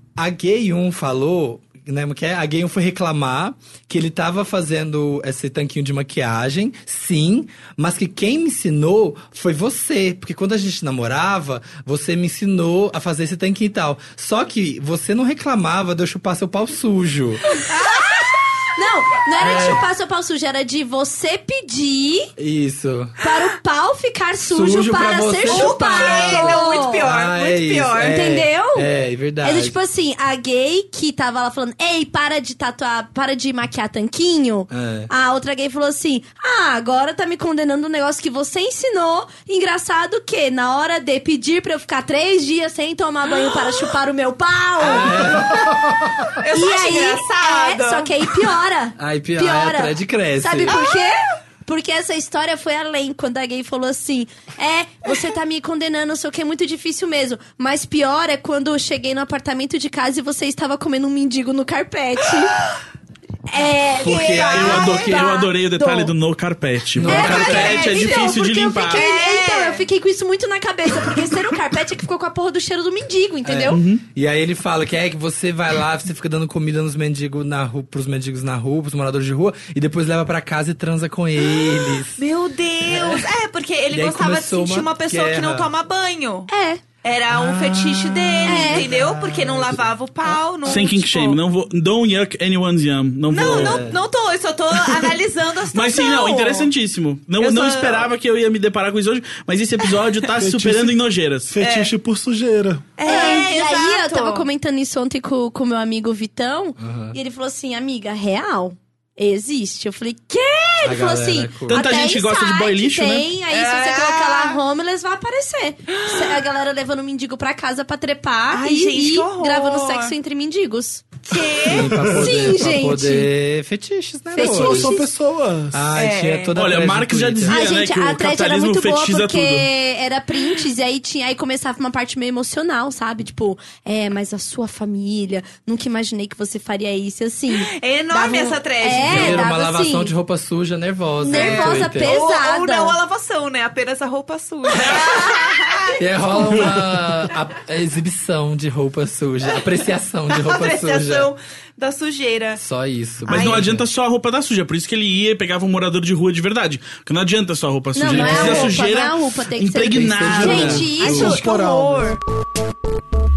a gay 1 falou, né, como que é? a gay 1 foi reclamar que ele tava fazendo esse tanquinho de maquiagem, sim, mas que quem me ensinou foi você, porque quando a gente namorava, você me ensinou a fazer esse tanquinho e tal. Só que você não reclamava de eu chupar seu pau sujo. Não, não era de É. chupar seu pau sujo, era de você pedir Isso. para o pau ficar sujo, Sujo pra para você ser chupar. chupado. É, Não, muito pior, Ah, muito é isso, pior. é, Entendeu? é, é verdade. É tipo assim, a gay que tava lá falando, ei, para de tatuar, para de maquiar tanquinho. É. A outra gay falou assim: Ah, agora tá me condenando um negócio que você ensinou. Engraçado que na hora de pedir pra eu ficar três dias sem tomar banho para chupar o meu pau. É. Eu só e acho aí, engraçado. É, só que aí piora. Aí pior, aí é a thread cresce. Sabe Ah! por quê? Porque essa história foi além, quando a gay falou assim: É, você tá me condenando, não sei o que, é muito difícil mesmo. Mas pior é quando eu cheguei no apartamento de casa e você estava comendo um mendigo no carpete. É. Porque eu adorei, eu adorei o detalhe do no carpete. No carpete é, então, difícil de porque eu limpar. fiquei- É. Então, eu fiquei com isso muito na cabeça, porque ser um carpete é que ficou com a porra do cheiro do mendigo, entendeu? É. E aí ele fala que é que você vai lá, você fica dando comida nos mendigos na rua, pros mendigos na rua, pros moradores de rua, e depois leva pra casa e transa com eles. Meu Deus! É, porque ele E aí gostava de começou sentir uma, uma pessoa que não guerra. toma banho. É. Era um fetiche dele, É. entendeu? Porque não lavava o pau, não. Sem kink shame, não vou. Don't yuck anyone's yum. Não, Não, vou. É. não, não tô, eu só tô analisando a situação. Mas sim, não, interessantíssimo. Não, Eu não só- esperava que eu ia me deparar com isso hoje, mas esse episódio tá se Fetiche- superando em nojeiras. Fetiche por sujeira. É, e aí eu tava comentando isso ontem com o meu amigo Vitão, Aham. e ele falou assim, amiga, real? Existe. Eu falei, quê? Ele A falou galera assim. é cool. Tanta até gente que gosta de site boy lixo, né? tem, Aí se você É. colocar lá homeless, vai aparecer. Se- A galera levando mendigo pra casa pra trepar Ai, e, gente, que e horror. gravando sexo entre mendigos. Sim, pra poder, Sim, pra gente. poder fetiches, né? Fetiches. amor? São pessoas. Ai, É. tinha toda a Olha, thread Marx no já Twitter. dizia, Ai, gente, né, a que o thread era capitalismo muito boa fetichiza porque tudo. era prints e aí, tinha, aí começava uma parte meio emocional, sabe? Tipo, é, mas a sua família, nunca imaginei que você faria isso e assim. É enorme dava um- essa thread. É, Era uma dava lavação assim, de roupa suja nervosa. né, no Nervosa, Twitter. pesa- Ou, ou Pesada. não a lavação, né? Apenas a roupa suja. E aí rola uma a- exibição de roupa suja, apreciação de roupa suja. Apreciação da sujeira. Só isso. Mas Ai. não adianta só a roupa da suja, por isso que ele ia e pegava um morador de rua de verdade. Porque não adianta só a roupa suja, Não, ele não é a precisa da roupa, sujeira não é a roupa, tem que ser- impregnada. Tem que ser- Gente, isso- Ai, que horror.